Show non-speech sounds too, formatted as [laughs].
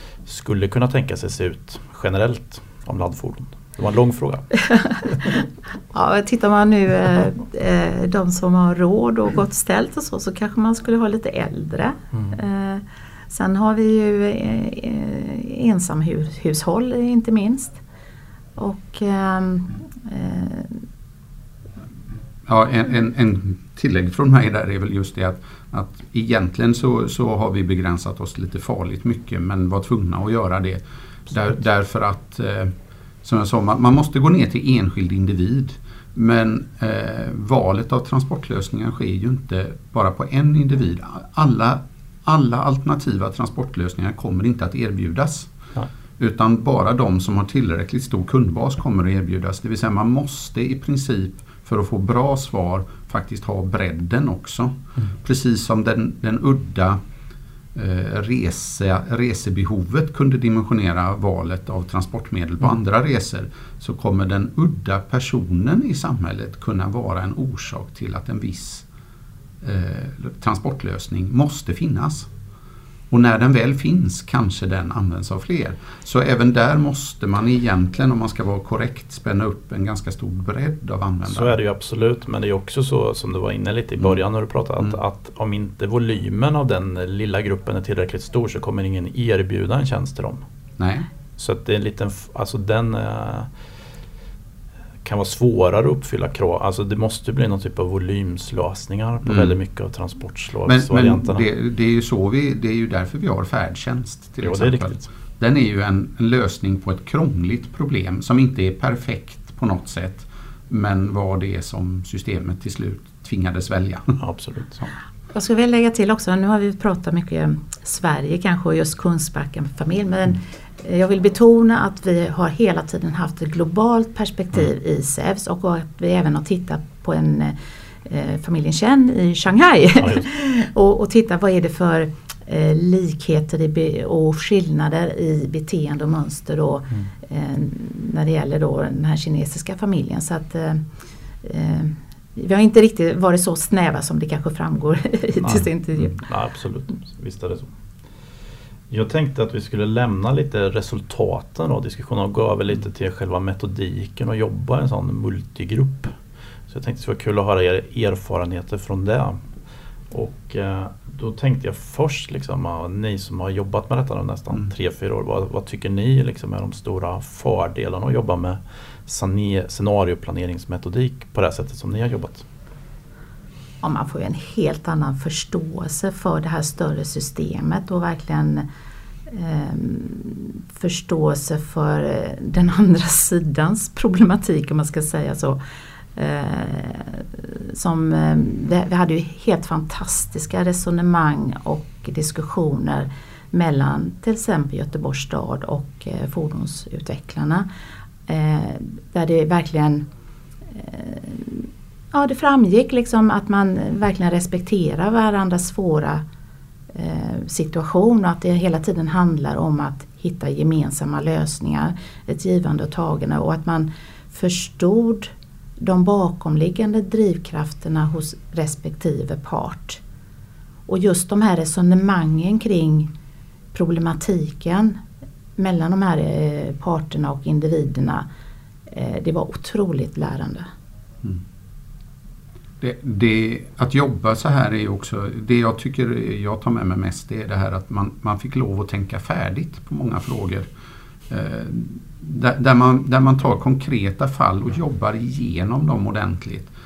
skulle kunna tänka sig se ut generellt om laddfordon? Det var en lång fråga. [laughs] ja, tittar man nu eh, eh, de som har råd och gott ställt och så, så kanske man skulle ha lite äldre. Mm. Eh, sen har vi ju eh, eh ensamhushåll inte minst. Och, ehm, eh, ja, en, en, en, tillägg från mig där är väl just det att, att egentligen så, så har vi begränsat oss lite farligt mycket men var tvungna att göra det. Där, därför att eh, som jag sa, man, man måste gå ner till enskild individ. Men eh, valet av transportlösningar sker ju inte bara på en individ. Alla, alla alternativa transportlösningar kommer inte att erbjudas. Ja. Utan bara de som har tillräckligt stor kundbas kommer att erbjudas. Det vill säga man måste i princip för att få bra svar faktiskt ha bredden också. Mm. Precis som den, den udda eh, rese, resebehovet kunde dimensionera valet av transportmedel på Mm. andra resor så kommer den udda personen i samhället kunna vara en orsak till att en viss eh, transportlösning måste finnas. Och när den väl finns kanske den används av fler. Så även där måste man egentligen, om man ska vara korrekt, spänna upp en ganska stor bredd av användare. Så är det ju absolut men det är också så som du var inne lite i Mm. början när du pratade att, Mm. att om inte volymen av den lilla gruppen är tillräckligt stor så kommer ingen erbjuda en tjänst till dem. Nej, Så att det är en liten, alltså den eh, kan vara svårare att uppfylla krav. Alltså det måste bli någon typ av volymslösningar på Mm. väldigt mycket av men, men transportslagsvarianterna. det, det är ju så vi, det är ju därför vi har färdtjänst till Jo, det är exempel. riktigt. Den är ju en, en lösning på ett krångligt problem som inte är perfekt på något sätt. Men var det som systemet till slut tvingades välja. Ja, [laughs] absolut. Så. Jag skulle vilja lägga till också, nu har vi pratat mycket om Sverige kanske och just Kungsbacka familj men eh, jag vill betona att vi har hela tiden haft ett globalt perspektiv i SEVS och att vi även har tittat på en eh, familjen Chen i Shanghai Ja, [laughs] och, och titta vad är det för eh, likheter och skillnader i beteende och mönster då, Mm. eh, när det gäller då den här kinesiska familjen. Så att, eh, eh, vi har inte riktigt varit så snäva som det kanske framgår [laughs] i Nej. till intervju. Mm. Ja, absolut, visst är det så. Jag tänkte att vi skulle lämna lite resultaten av diskussionen och gå över lite till själva metodiken och jobba i en sån multigrupp. Så jag tänkte det skulle vara kul att höra er erfarenheter från det. Och eh, då tänkte jag först, liksom, ni som har jobbat med detta nu nästan Mm. tre fyra år, vad, vad tycker ni liksom, är de stora fördelarna att jobba med scenarioplaneringsmetodik på det här sättet som ni har jobbat? Ja, man får ju en helt annan förståelse för det här större systemet och verkligen eh, förståelse för den [laughs] andra sidans problematik om man ska säga så. Eh, som, eh, vi hade ju helt fantastiska resonemang och diskussioner mellan till exempel Göteborgs stad och eh, fordonsutvecklarna. Eh, där det verkligen eh, ja, det framgick liksom att man verkligen respekterar varandras svåra eh, situation och att det hela tiden handlar om att hitta gemensamma lösningar, ett givande och tagande och att man förstod de bakomliggande drivkrafterna hos respektive part. Och just de här resonemangen kring problematiken mellan de här eh, parterna och individerna, eh, det var otroligt lärande. Det, det, att jobba så här är ju också, det jag tycker jag tar med mig mest det är det här att man, man fick lov att tänka färdigt på många frågor. Eh, där, där, man, där man tar konkreta fall och jobbar igenom dem ordentligt.